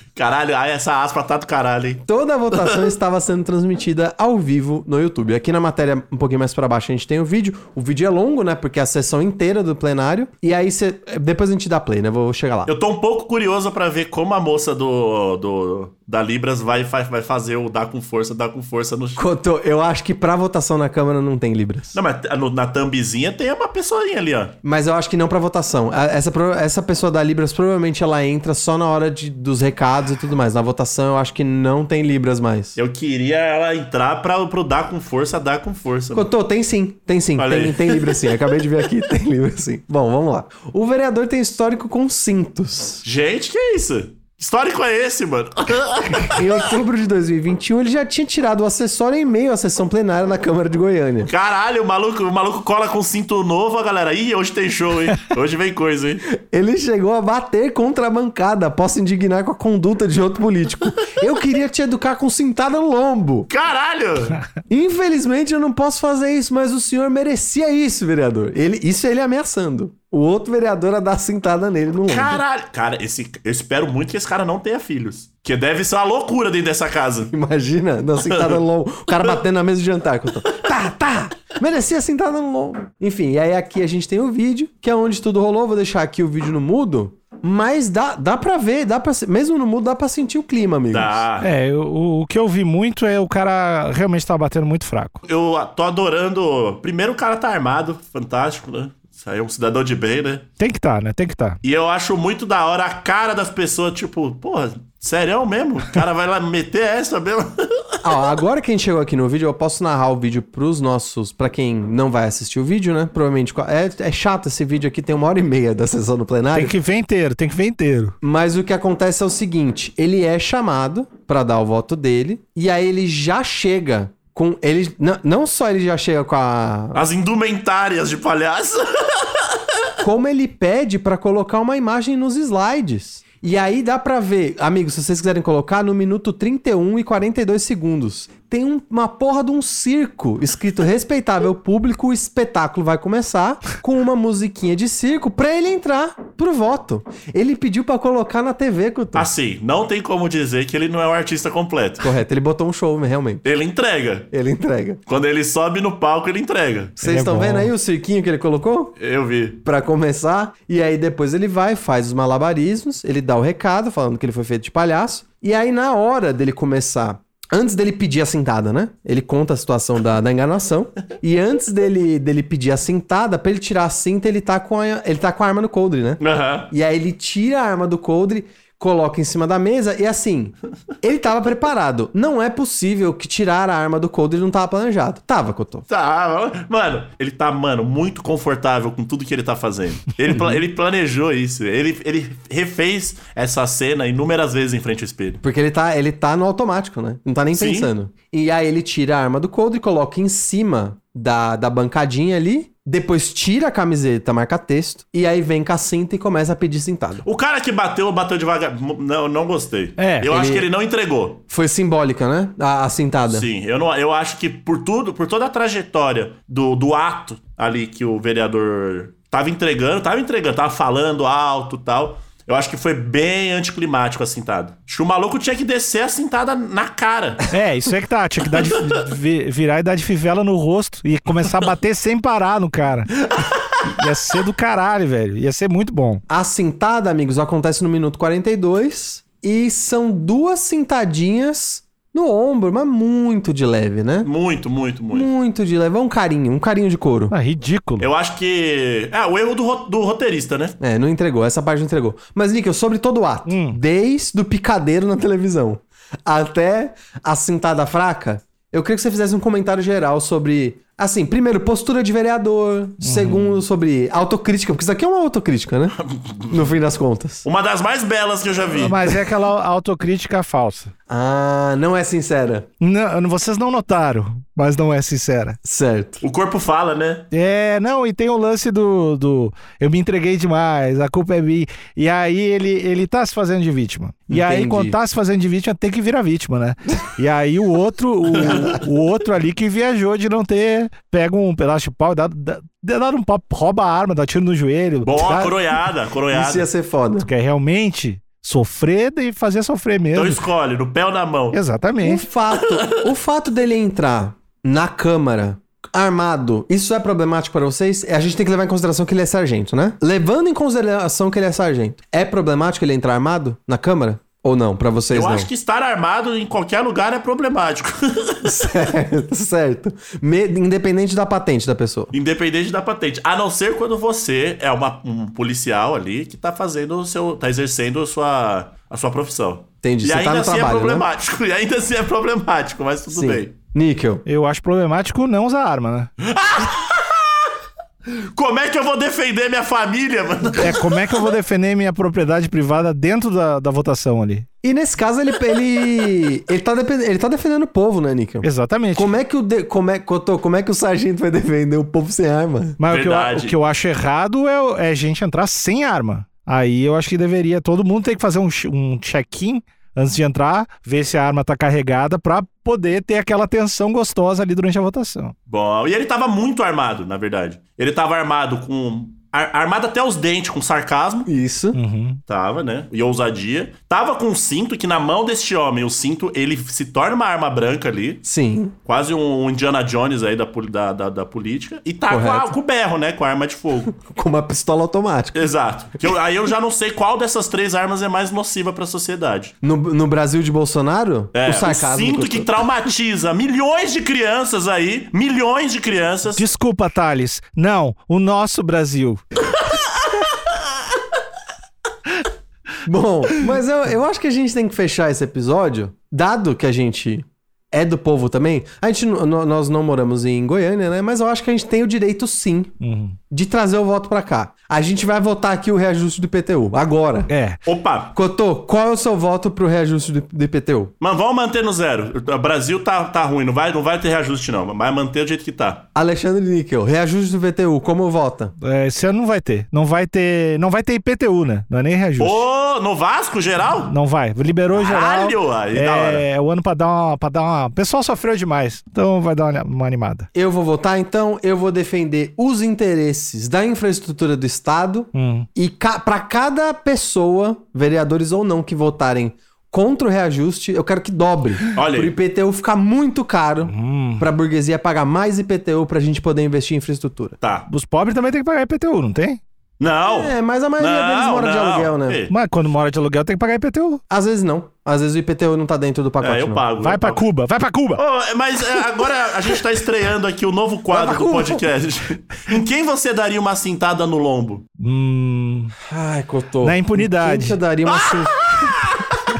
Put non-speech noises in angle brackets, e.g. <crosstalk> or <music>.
Caralho, ai, essa aspa tá do caralho, hein? Toda a votação estava sendo transmitida ao vivo no YouTube. Aqui na matéria, um pouquinho mais para baixo, a gente tem o vídeo. O vídeo é longo, né? Porque é a sessão inteira do plenário. E aí você. Depois a gente dá play, né? Vou chegar lá. Eu tô um pouco curioso pra ver como a moça do, do da Libras vai, fa- vai fazer o dar com força, dar com força no. Cotô, eu acho que pra votação na Câmara não tem Libras. Não, mas no- na thumbzinha tem uma pessoinha ali, ó. Mas eu acho que não pra votação. A- Essa, pro- essa pessoa da Libras provavelmente ela entra só na hora de- dos recados e tudo mais. Na votação eu acho que não tem Libras mais. Eu queria ela entrar pra, pro dar com força, dar com força. Cotô, tem sim, tem sim, Olha aí. tem, tem Libras sim. Acabei de ver <laughs> aqui, tem Libras sim. Bom, vamos lá. O vereador tem histórico com cintos. Gente, que isso? Histórico é esse, mano? Em outubro de 2021, ele já tinha tirado o acessório em meio à sessão plenária na Câmara de Goiânia. Caralho, o maluco, o maluco cola com cinto novo, a galera. Ih, hoje tem show, hein? Hoje vem coisa, hein? Ele chegou a bater contra a bancada após se indignar com a conduta de outro político. Eu queria te educar com cintada no lombo. Caralho! Infelizmente eu não posso fazer isso, mas o senhor merecia isso, vereador. Ele, isso é ele ameaçando. O outro vereador a dar cintada nele no ombro. Caralho! Cara, esse, eu espero muito que esse cara não tenha filhos. Que deve ser uma loucura dentro dessa casa. Imagina, na cintada no lombo. O cara batendo na mesa de jantar. Couto. Tá, tá! Merecia a cintada no lombo. Enfim, e aí aqui a gente tem o vídeo, que é onde tudo rolou. Vou deixar aqui o vídeo no mudo. Mas dá, dá pra ver, dá pra, se- mesmo no mudo, dá pra sentir o clima, amigo. Tá. É, o, o que eu vi muito é o cara realmente tava batendo muito fraco. Eu tô adorando. Primeiro, o cara tá armado, fantástico, né? Isso aí é um cidadão de bem, né? Tem que tá, né? Tem que tá. E eu acho muito da hora a cara das pessoas, tipo, porra, sério mesmo? O cara vai lá meter essa mesmo? <laughs> Ó, agora que a gente chegou aqui no vídeo, eu posso narrar o vídeo pros nossos. Pra quem não vai assistir o vídeo, né? Provavelmente. É, é chato esse vídeo aqui, tem uma hora e meia da sessão do plenário. Tem que ver inteiro, tem que ver inteiro. Mas o que acontece é o seguinte: ele é chamado pra dar o voto dele, e aí ele já chega com. ele Não, não só ele já chega com a. As indumentárias de palhaço. Como ele pede pra colocar uma imagem nos slides. E aí dá pra ver, amigos, se vocês quiserem colocar, no minuto 31 e 42 segundos, tem um- uma porra de um circo escrito respeitável público, o espetáculo vai começar com uma musiquinha de circo pra ele entrar pro voto. Ele pediu pra colocar na TV, Couto. Assim, não tem como dizer que ele não é um artista completo. Correto, ele botou um show, realmente. Ele entrega. Ele entrega. Quando ele sobe no palco, ele entrega. Vocês é estão bom. vendo aí o cirquinho que ele colocou? Eu vi. Pra começar. E aí depois ele vai, faz os malabarismos, ele dá o recado falando que ele foi feito de palhaço. E aí na hora dele começar, antes dele pedir a sentada, né? Ele conta a situação da, <laughs> da enganação. E antes dele, dele pedir a sentada, pra ele tirar a cinta, ele tá com a, ele tá com a arma no coldre, né? Aham. E aí ele tira a arma do coldre. coloca em cima da mesa e assim, ele tava preparado. Não é possível que tirar a arma do Cold ele não tava planejado. Tava, Cotô. Tá, mano, ele tá, mano, muito confortável com tudo que ele tá fazendo. Ele, pla- ele planejou isso. Ele, ele refez essa cena inúmeras vezes em frente ao espelho. Porque ele tá, ele tá no automático, né? Não tá nem Sim. pensando. E aí ele tira a arma do Cold e coloca em cima da, da bancadinha ali. Depois tira a camiseta, marca texto. E aí vem com a cinta e começa a pedir cintado. O cara que bateu, bateu devagar. M- Não, não gostei. É, eu acho ele- que ele não entregou. Foi simbólica, né? A, a cintada. Sim, eu, não, eu acho que por tudo, por toda a trajetória do, do ato ali que o vereador tava entregando, tava entregando, tava falando alto e tal. Eu acho que foi bem anticlimático a cintada. Acho que o maluco tinha que descer a cintada na cara. <laughs> É, isso é que tá. Tinha que dar de, vi- virar e dar de fivela no rosto e começar a bater sem parar no cara. Ia ser do caralho, velho. Ia ser muito bom. A cintada, amigos, acontece no minuto 42. E são duas cintadinhas no ombro, mas muito de leve, né? Muito, muito, muito. Muito de leve. É um carinho, um carinho de couro. Ah, ridículo. Eu acho que. É, o erro do, ro- do roteirista, né? É, não entregou, essa parte não entregou. Mas, Níquel, sobre todo o ato, Hum. desde o picadeiro na televisão até a cintada fraca, eu queria que você fizesse um comentário geral sobre, assim, primeiro, postura de vereador, segundo, sobre autocrítica, porque isso aqui é uma autocrítica, né? No fim das contas. Uma das mais belas que eu já vi. Mas é aquela autocrítica falsa. Ah, não é sincera. Não, vocês não notaram, mas não é sincera. Certo. O corpo fala, né? É, não, e tem o lance do, do eu me entreguei demais, a culpa é minha. E aí ele, ele tá se fazendo de vítima. E aí, Entendi. quando tá se fazendo de vítima, tem que virar vítima, né? E aí o outro, o, o outro ali que viajou de não ter, pega um pedaço de pau, dá, dá, dá um pau, rouba a arma, dá tiro no joelho. Bom, a dá, coroiada, a Isso ia coroiada. ser foda. que Tá. é realmente sofrer e fazer sofrer mesmo. Então escolhe, no pé ou na mão. O Exatamente. fato, o fato dele entrar na Câmara armado, isso é problemático para vocês? A gente tem que levar em consideração que ele é sargento, né? Levando em consideração que ele é sargento, é problemático ele entrar armado na Câmara? Ou não, para vocês Eu não? acho <laughs> que estar armado em qualquer lugar é problemático. <laughs> certo, certo. Me- independente da patente da pessoa. Independente da patente. A não ser quando você é uma- um policial ali que tá fazendo o seu. tá exercendo a sua, a sua profissão. Entendi, E você tá ainda no assim trabalho, é problemático. <laughs> E ainda assim é problemático, mas tudo bem. Níquel. Eu acho problemático não usar arma, né? Como é que eu vou defender minha família, <laughs> mano? É como é que eu vou defender minha propriedade privada dentro da, da votação ali? E nesse caso ele ele ele tá, depend- ele tá defendendo o povo, né, Níquel? Exatamente. Como é que o de- como é, Cotô, como é que o sargento vai defender o povo sem arma? Mas o que, eu, Verdade. o que eu acho errado é, o- é a gente entrar sem arma. Aí eu acho que deveria, todo mundo tem que fazer um, che- um check-in antes de entrar, ver se a arma tá carregada pra poder ter aquela tensão gostosa ali durante a votação. Bom, e ele tava muito armado, na verdade. Ele tava armado com. ar- armado até os dentes, com sarcasmo. Isso. Uhum. Tava, né? E ousadia. Tava com um cinto que na mão deste homem, o cinto, ele se torna uma arma branca ali. Sim. Quase um um Indiana Jones aí da, poli- da, da, da política. E tá com, a- Correto. com o berro, né? Com a arma de <laughs> fogo. Com uma pistola automática. Exato. Que eu- aí eu já não sei qual dessas três armas é mais nociva pra sociedade. No, no Brasil de Bolsonaro? É, o sarcasmo. cinto eu que tô- traumatiza milhões de crianças aí. Milhões de crianças. Desculpa, Thales. Não, o nosso Brasil. Bom, mas eu, eu acho que a gente tem que fechar esse episódio, dado que a gente é do povo também. A gente, n- n- nós não moramos em Goiânia, né? Mas eu acho que a gente tem o direito, sim, Uhum. de trazer o voto pra cá. A gente vai votar aqui o reajuste do IPTU, agora. É. Opa, Cotô, qual é o seu voto pro reajuste do, do IPTU? mas vamos manter no zero. O Brasil tá, tá ruim, não vai, não vai ter reajuste, não. Vai manter do jeito que tá. Alexandre Níquel, reajuste do IPTU, como vota? É, Esse ano não vai ter. Não vai ter. Não vai ter IPTU, né? Não é nem reajuste. Ô, no Vasco, geral? Não vai. Liberou geral. Caralho, aí da hora. É, o ano pra dar uma. Pra dar uma... O pessoal sofreu demais. Então vai dar uma, uma animada. Eu vou votar, então, eu vou defender os interesses da infraestrutura do Estado Hum. E ca para cada pessoa, vereadores ou não, que votarem contra o reajuste, eu quero que dobre. Olha Pro aí. IPTU ficar muito caro, pra burguesia pagar mais IPTU pra gente poder investir em infraestrutura. Tá. Os pobres também tem que pagar IPTU, não tem? Não. É, mas a maioria deles Não, mora de não. aluguel, né? Ei, é, Mas quando mora de aluguel tem que pagar IPTU. Às vezes não. Às vezes o IPTU não tá dentro do pacote. É, eu não. pago. Vai eu pra pago. Cuba, vai pra Cuba. Ô, mas é, agora a gente tá estreando aqui o novo quadro do podcast. em quem você daria uma cintada no lombo? Hum, Ai, Cotô. Na impunidade. <laughs> Quem que eu daria uma cin-